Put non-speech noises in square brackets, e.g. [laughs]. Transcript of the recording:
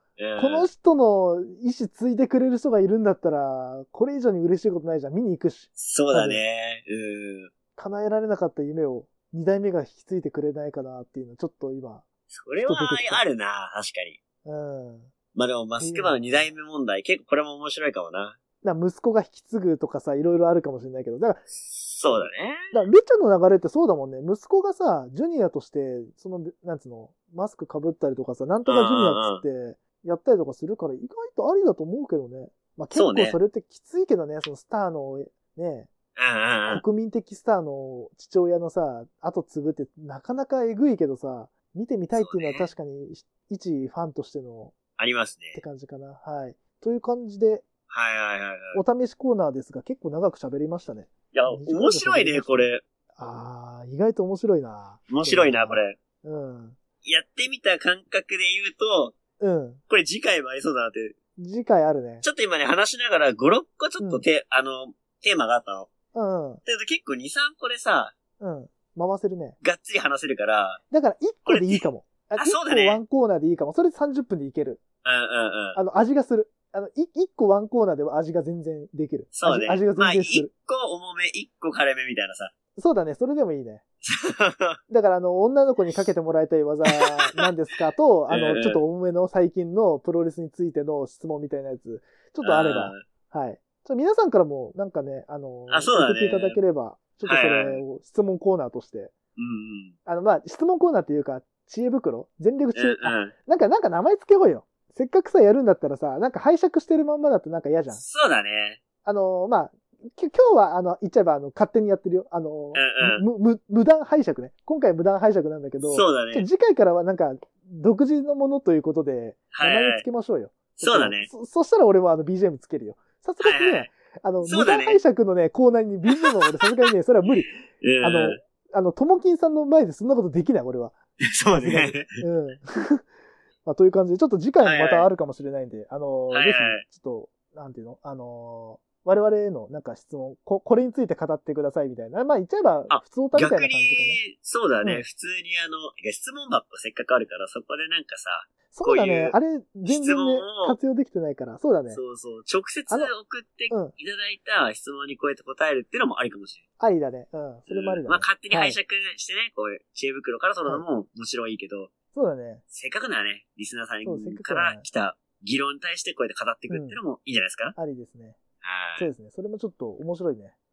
この人の意思継いでくれる人がいるんだったら、これ以上に嬉しいことないじゃん。見に行くし。そうだね。うん。叶えられなかった夢を2代目が引き継いでくれないかなっていうのちょっと今。それはあるな、確かに。うん。まあでも、マスクマン二代目問題、結構これも面白いかもな。な息子が引き継ぐとかさ、いろいろあるかもしれないけど、だから、そうだね。だから、ルチャの流れってそうだもんね。息子がさ、ジュニアとして、その、なんつうの、マスク被ったりとかさ、なんとかジュニアっつって、やったりとかするから、意外とありだと思うけどね。まあ結構それってきついけどね、そのスターの、ね、国民的スターの父親のさ、後継ぐってなかなかえぐいけどさ、見てみたいっていうのは確かに、一ファンとしての。ありますね。って感じかな。はい。という感じで。はいはいはい、はい。お試しコーナーですが、結構長く喋りましたね。いや、面白いね、これ。ああ、意外と面白いな。面白いな、これ。うん。やってみた感覚で言うと、うん。これ次回もありそうだなって。次回あるね。ちょっと今ね、話しながら5、6個ちょっとて、うん、あの、テーマがあったの。うん、うん。だけど結構2、3個でさ、うん。回せるね。がっつり話せるから。だから1個でいいかも。あ、そうだね。ワンコーナーでいいかも。それで30分でいける。うんうんうん。あの、味がする。あの、い、一個ワンコーナーでは味が全然できる。そうね。味が全然する。 [laughs] まあ、一個重め、一個軽めみたいなさ。そうだね、それでもいいね。だから、あの、女の子にかけてもらいたい技なんですか [laughs] と、あの、ちょっと重めの最近のプロレスについての質問みたいなやつ、ちょっとあれば、はい。ちょ皆さんからも、なんかね、あの、あそうだね送っていただければ、ちょっとそれを質問コーナーとして、うんあの、まあ、質問コーナーっていうか、知恵袋全力知うん。う恵ん、うん。なんか、なんか名前つけようよ。せっかくさ、やるんだったらさ、なんか拝借してるまんまだとなんか嫌じゃん。そうだね。あのーまあ、き今日は、あの、言っちゃえば、あの、勝手にやってるよ。あのーむ、うむ、無断拝借ね。今回無断拝借なんだけど、そうだちょね。次回からはなんか、独自のものということで、名はいは前つい。けましょうよ。そうだね。そ。そしたら俺もあの、BGM つけるよ。さすがにはいはね、あの、そ無うだ断ね拝借のね、コーナーに BGM を俺さすがにね、それは無理。 [laughs] うん。あの、あの、ともきんさんの前でそんなことできない、俺は。そうね。うん。 [laughs] まあ、という感じで、ちょっと次回もまたあるかもしれないんで、あのー、はいはいぜひ、ちょっと、なんていうのあのー我々へのなんか質問こ、これについて語ってくださいみたいな。まあ言っちゃえばあ、普通歌みたいな逆感じかな。に、そうだね、うん普通にあの、質問箱せっかくあるから、そこでなんかさ、そうだこういねう。あれ、全質然ね問を、活用できてないから。そうだね。そうそう、直接送っていあのうんただいた質問にこうやって答えるっていうのもありかもしれない。ありだね。うん。それもありだね。まあ、勝手に拝借してね、こう、知恵袋から取るのももちろんいいけど、そうだね。せっかくならね、リスナーさんそうせっかくかならら来た議論に対してこうやって語っていくっていうのもいいんじゃないですか、ありですね。はいそうですね。それもちょっと面白いね。